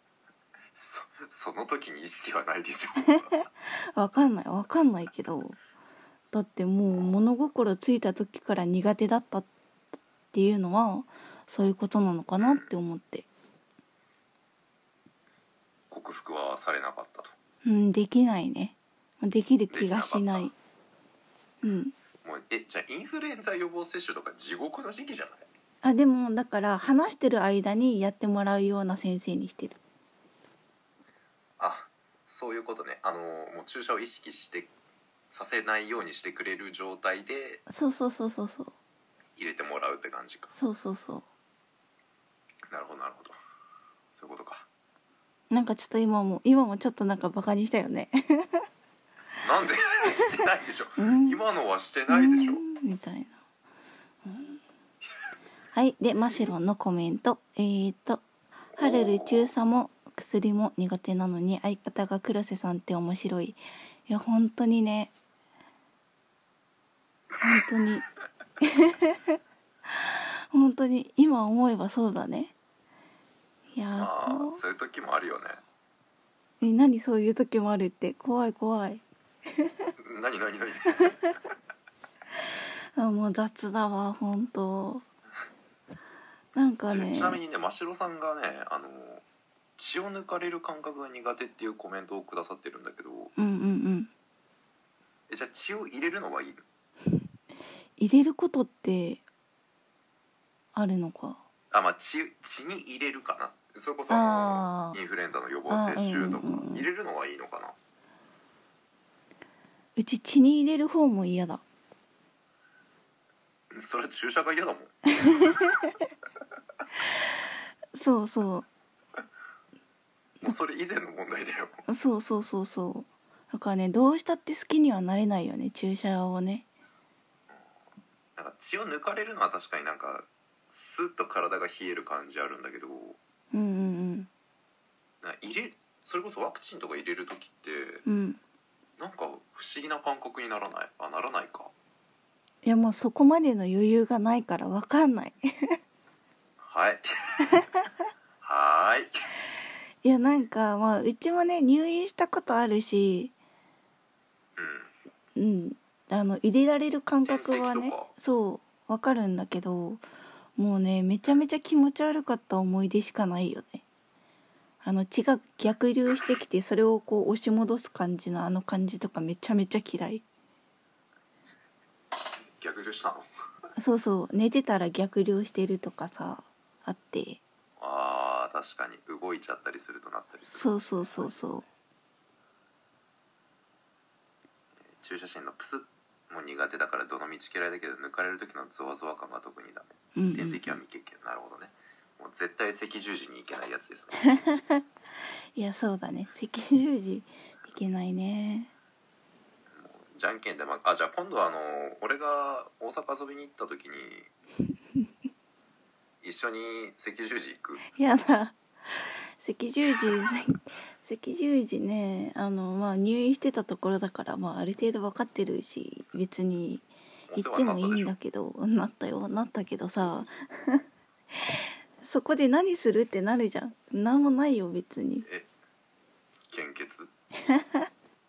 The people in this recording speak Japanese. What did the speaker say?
そその時に意識はないで しょうわかんないわかんないけどだってもう物心ついた時から苦手だったっていうのはそういうことなのかなって思って克服はされなかったとうんできないねできる気がしないできなかうんもうえじゃあインフルエンザ予防接種とか地獄の時期じゃないあでもだから話してる間にやってもらうような先生にしてるあそういうことねあのもう注射を意識してさせないようにしてくれる状態でそうそうそうそうそう入れてもらうって感じかそうそうそうなるほどなるほどそういうことかなんかちょっと今も今もちょっとなんかバカにしたよね。なんでしてないでしょうん今のはしてないでしょうんみたいな。うんはいでマシロンのコメントえーと「ハルル中佐も薬も苦手なのに相方が黒瀬さんって面白い」いや本当にね本当に 本当に今思えばそうだねいやーあこあそういう時もあるよねうえ何そういう時もあるって怖い怖い。何何何あもう雑だわ本当なんかねちちなみにね真城さんがねあの血を抜かれる感覚が苦手っていうコメントをくださってるんだけどうんうんうんえじゃあ血を入れるのはいいの入れることってあるのかあまあ血血に入れるかなそれこそあーインフルエンザの予防接種とあーうんうんかうんうん入れるのはいいのかな うち血に入れる方も嫌だそれは注射が嫌だもんそうそもうそれ以前の問題だよ うそうそうそうそうだからねどうしたって好きにはなれないよね注射をねなんか血を抜かれるのは確かになんかスッと体が冷える感じあるんだけどうんうんなんか入れそれこそワクチンとか入れる時ってうんうんなんか不思議な感覚にならないあならないかいやもうそこまでの余裕がないからわかんないはい はーいいやなんかまあうちもね入院したことあるしううん、あの入れられる感覚は点ね滴とかそうわかるんだけどもうねめちゃめちゃ気持ち悪かった思い出しかないよねあの血が逆流してきてそれをこう押し戻す感じのあの感じとかめちゃめちゃ嫌いん逆流したのそうそう寝てたら逆流してるとかさあってあー確かに動いちゃったりするとなったりするそうそうそうそう駐車シーンのプスッも苦手だからどの道嫌いだけど抜かれる時のゾワゾワ感が特にダメうんうん点滴は未経験なるほどねもう絶対赤十字に行けないやつですね いやそうだね赤十字いけないねじゃんけんで、まあじゃあ今度はあの俺が大阪遊びに行った 時に一緒に赤十字行くやだ赤十字せ赤十字ねあのまあ入院してたところだからまあある程度分かってるし別にお行世っ話てになもっいたでいしんょだけどなったよなったけどさそこで何するってなるじゃん何もないよ別にえ献血